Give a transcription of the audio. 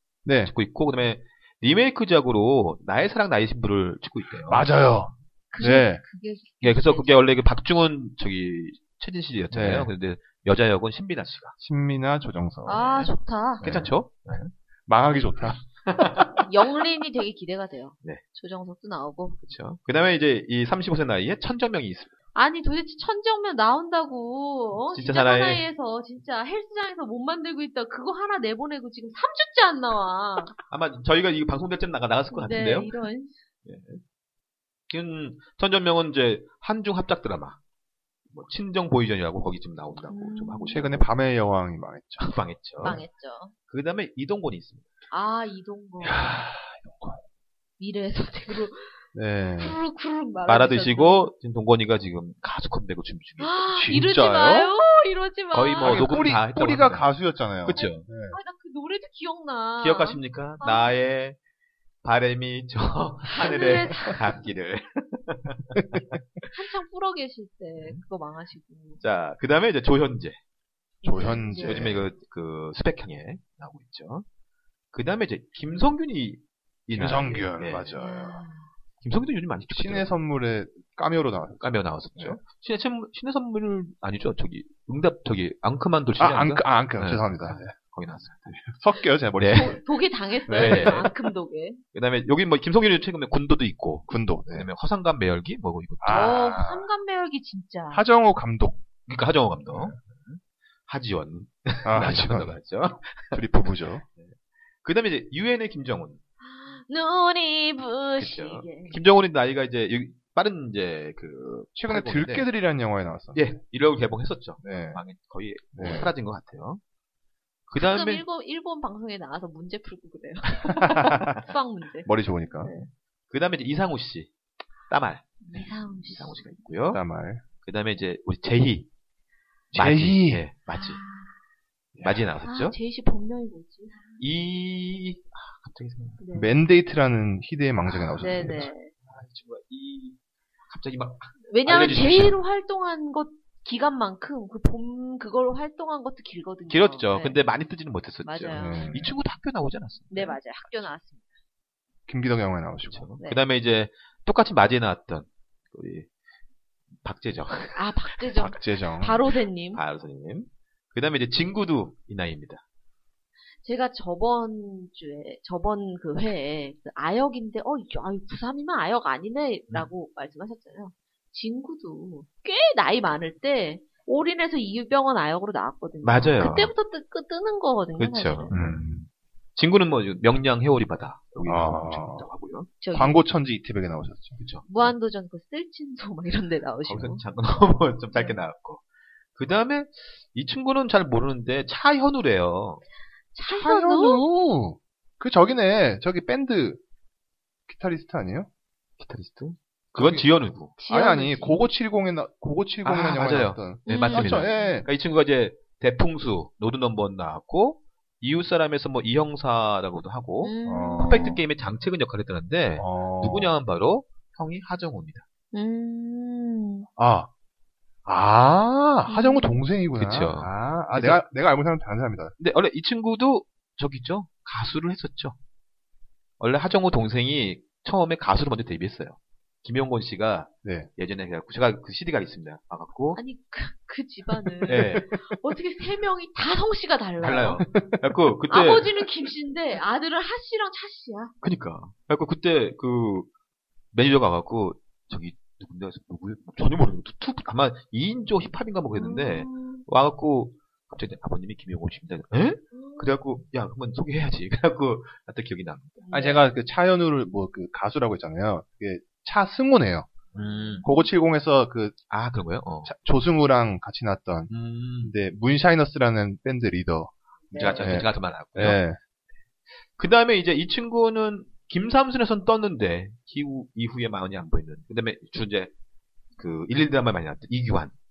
네. 찍고 있고 그다음에 리메이크작으로 나의 사랑 나의 신부를 찍고 있대요. 맞아요. 그게, 네. 그게 예, 그래서 그게 원래 그 박중훈 저기 최진 씨였잖아요. 네. 그런데 여자 역은 신비나 씨가 신미나 조정석. 아, 네. 좋다. 괜찮죠? 망하기 좋다. 영린이 되게 기대가 돼요. 네. 조정석도 나오고. 그렇죠. 그다음에 이제 이 35세 나이에 천정명이 있습니다. 아니 도대체 천정면 나온다고 어? 진짜 진짜, 사나이. 사나이에서 진짜 헬스장에서 몸 만들고 있다 그거 하나 내보내고 지금 3주째 안 나와 아마 저희가 이 방송될 쯤 나가 나갔을 것 같은데요. 네 이런 지금 천정명은 이제 한중 합작 드라마 뭐 친정 보이전이라고 거기 좀 나온다고 음. 아, 뭐 좀 하고 최근에 밤의 여왕이 망했죠. 방했죠. 망했죠 그다음에 이동곤이 있습니다. 아 이동건 이동건. 미래의 선택으로 네. 쿠르륵 쿠르륵 말아 말아 드시고 지금 동건이가 지금 가수 컴백을 준비 중이에요. 아, 진짜요? 이러지 마요 이러지 마 거의 뭐 아니, 녹음 꼬리, 다 했다고 꼬리가 하는데. 가수였잖아요. 네. 그렇죠. 아나그 노래도 기억나 기억하십니까? 아. 나의 바람이 저 하늘에 하늘에 닿기를. 한창 불어 계실 때 그거 망하시고 자, 그다음에 이제 조현재. 조현재. 이제 요즘에 그, 그 수백향에 나오고 있죠. 그다음에 이제 김성균이 이 김성균, 나이에, 예. 맞아. 아, 김성균도 요즘 많이 찍죠. 신의 선물에 까메오로 나왔어요. 까며 나왔었죠. 네. 신의, 선- 신의 선물 아니죠. 저기 응답 저기 앙크만 돌신이 아, 안, 아, 안, 아, 네. 죄송합니다. 네. 거기 나왔어요. 섞여요, 제 머리. 네. 에 독에 당했어요 그 네. 만큼 독에 그다음에 여기 뭐 김성균이 최근에 군도도 있고 군도. 네. 그다음에 화상감 매열기 뭐 이거 아. 어 삼간 매열기 진짜 하정우 감독. 그러니까 하정우 감독, 하지원, 네. 아, 하지원 하정우. 나왔죠. 둘이 부부죠. 그다음에 이제 유엔의 김정훈. 눈이 부시게. 김정훈이 나이가 이제 이- 빠른 이제 그 최근에 팔공인데, 아, 들깨들이라는 영화에 나왔어. 예, 1월 개봉했었죠. 네. 망- 거의 네. 사라진 것 같아요. 가끔 그다음에 일본, 일본 방송에 나와서 문제 풀고 그래요. 수학 문제. 머리 좋으니까. 그다음에 이제 이상우 씨, 따말 이상우 씨. 이상우 씨가 있고요. 다말. 그다음에 이제 우리 제희, 제희. 마지, 예, 마지, 아, 예. 마지 아, 나왔었죠. 제이 씨 본명이 뭐지? 이 아, 갑자기 생각. 네. 맨데이트라는 희대의 망작에 나오셨어요. 네네. 아, 이 친구가 이 갑자기 막 아, 왜냐면 알려주십시오. 제이로 활동한 것 기간만큼 그 봄 그걸로 활동한 것도 길거든요. 길었죠. 네. 근데 많이 뜨지는 못했었죠. 맞아요. 음. 이 친구도 학교 나오지 않았어요. 네 맞아요. 학교 나왔습니다. 김기덕 영화에 나오시고. 그렇죠. 네. 그다음에 이제 똑같이 마지에 나왔던 우리 박재정 아 박재정. 박재정. 바로세님. 가수님. 그다음에 이제 진구도 이 나이입니다. 제가 저번 주에 저번 그 회에 그 아역인데 어 이게 아유 부삼이면 아역 아니네라고 말씀하셨잖아요. 진구도 꽤 나이 많을 때 올인해서 이유병원 아역으로 나왔거든요. 맞아요. 그때부터 뜨, 그 뜨는 거거든요. 그쵸. 사실은. 음. 진구는 뭐 지금 명량 해오리 바다 여기 아. 나오고 있다고 하고요. 저기 광고 천지 이태백에 나오셨죠. 그렇죠. 무한도전 그 쓸친소 막 이런 데 나오시고. 거기서 뭐? 네. 잠깐 너무 좀 짧게 나왔고. 그다음에 이 친구는 잘 모르는데 차현우래요. 차현우? 그 저기네. 저기 밴드 기타리스트 아니에요? 기타리스트? 그건 지현우고. 아니 아니. 지연우지. 고고 70에 나 고고 70이라는 영화에 아, 맞아요. 나왔던. 네 음. 맞습니다. 맞죠. 예. 그러니까 이 친구가 이제 대풍수 노드 넘버 나왔고 이웃 사람에서 뭐 이형사라고도 하고 음. 어. 퍼펙트 게임의 장채근 역할을 했다는데 어. 누구냐면 바로 형이 하정우입니다. 음. 아. 아, 하정우 음. 동생이구나. 그쵸. 아, 아, 그래서- 내가, 내가 알고 사는 다른 사람이다. 근데 원래 이 친구도 저기죠 가수를 했었죠. 원래 하정우 동생이 처음에 가수로 먼저 데뷔했어요. 김용곤 씨가 네. 예전에 그냥 제가 그 CD가 있습니다. 와갖고 아니 그, 그 집안은 예 어떻게 세 명이 다 성씨가 달라요? 달라요. 그래갖고 그때 아버지는 김씨인데 아들은 하씨랑 차씨야. 그니까. 그러니까 그래갖고 그때 그 매니저가 와갖고 저기 누군데 가서 누구야? 전혀 모르는 거. 투 아마 2인조 힙합인가 뭐 그랬는데 음, 와갖고 갑자기 아버님이 김용곤 씨입니다. 에? 음. 그래갖고 야 한번 소개해야지. 그래갖고 나또 기억이 나. 아니 제가 그 차현우를 뭐 그 가수라고 했잖아요. 그게 차승우네요. 음. 고고 70에서 그 아 그런 거예요? 어. 차- 조승우랑 같이 났던 음. 근데 문샤이너스라는 밴드 리더. 제가 저 네. 제가 좀 알았고요. 예. 그 다음에 이제 이 친구는 김삼순에선 떴는데 이후, 이후에 마흔이 안 보이는. 그 다음에 주 이제 그 일일 드라마 많이 나왔던 이규환.